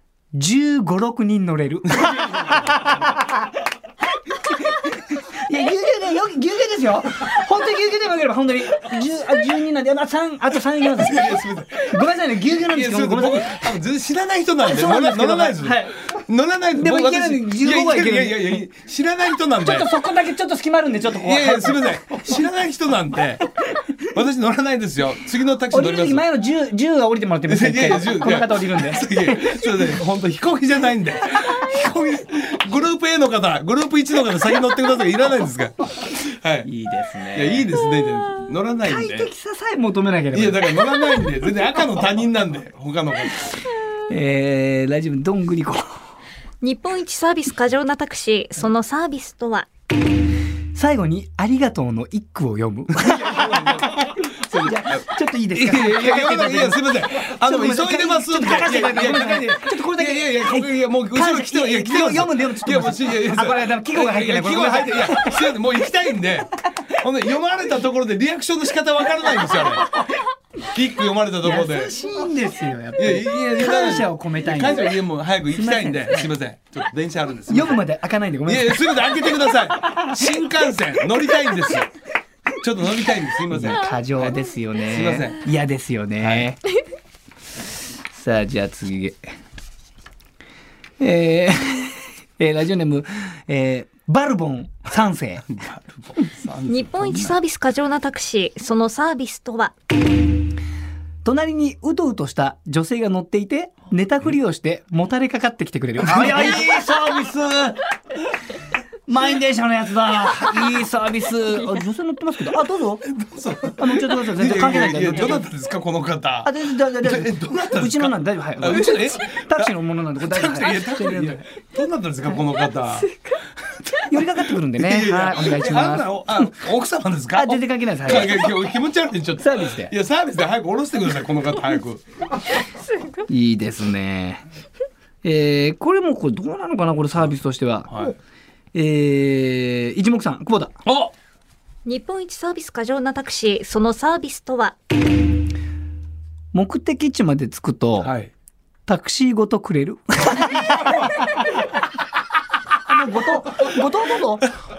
15、6人乗れる。 いや、ぎゅうぎゅうで、よぎゅうぎゅうですよ。本当にぎゅうぎゅうでもよければ、本当に。10、あ、12なんで、あ、3、あと3いきます。いやすいませんごめんなさいね、ぎゅうぎゅうなんいでやすそけうど、僕ごめんなさい。多分全知らない人なんでそう乗なんら乗ですけどらないです、はい乗らないでも僕いける私15はいけるいやいやいやいや知らない人なんちでょっとそこだけちょっと隙間あるんで、ちょっとこ。いうやいやすみません知らない人なんで私乗らないですよ次のタクシ降ーり乗るりとまきす前の10、10は降りてもらってもいいですいやいやか10この方降りるんで。いやいやすいません本当飛行機じゃないんで飛行機グループ A の方グループ1の方先乗ってくださいいらないですからはいいいいですねやいいですね乗らないん快で適ささえ求めなければいやだから乗らないんで全然赤の他人なんで他の方えー、ラジオどんぐりこ日本一サービス過剰なタクシーそのサービスとは最後に「ありがとう」の一句を読むちょっといいでいやすかいやいやいやいやすみません。あのちょっとごめんなさい急いでますんで。ちょっと書かせていただいてややややちょっとこれだけいやいやいやいやもう後ろ来ていや来てます読むんで読むちょっといやもうしいやいやあこれでも季語が入ってないや季語が入っていやすいませんもう行きたいんで。ほんで読まれたところでリアクションの仕方わからないんですよね。キック読まれたところで。優しいんですよやっぱいやいりやいや感謝を込めたいんで感謝いやもう早く行きたいんで。すみません。ちょっと電車あるんです。読むまで開かないんでごいめんなやさいいやすぐ開けてください。新幹線乗りたいんです。ちょっと乗りたいんです。すみません。過剰 ですよねすいません嫌ですよね、 さあじゃあ次へえー えーラジオネーム、えーバルボン三 世日本一サービス過剰なタクシーそのサービスとは隣にうとうとした女性が乗っていて寝たふりをしてもたれかかってきてくれるあいやいいサービス 満員電車のやつ だいいサービスあ女性乗ってますけどあどう ぞあ乗っちゃってください全然関係ないんやだいやよどなたですかこの方あ、。全然大丈夫大え丈どなたです夫。かうちのなんで大丈夫はい。あうちのえタクシーのものなんでこれ大丈夫いはやい。多分いやどうなったんですかこの方。寄りかかってくるんでね。いやいやはいお願いしまあんす。なおあ奥様ですか。あ全然関係ないですはいやや今日気持ち悪いちょっと。サービスでいやサービスで早く降ろしてくださいこの方早く。いいですね。えー、これもこれどうなのかなこれサービスとしては。はい。えー、一目さん久保田。あ日本一サービス過剰なタクシー、そのサービスとは目的地まで着くと、はい。タクシーごとくれる。あもうごとごとどうぞ。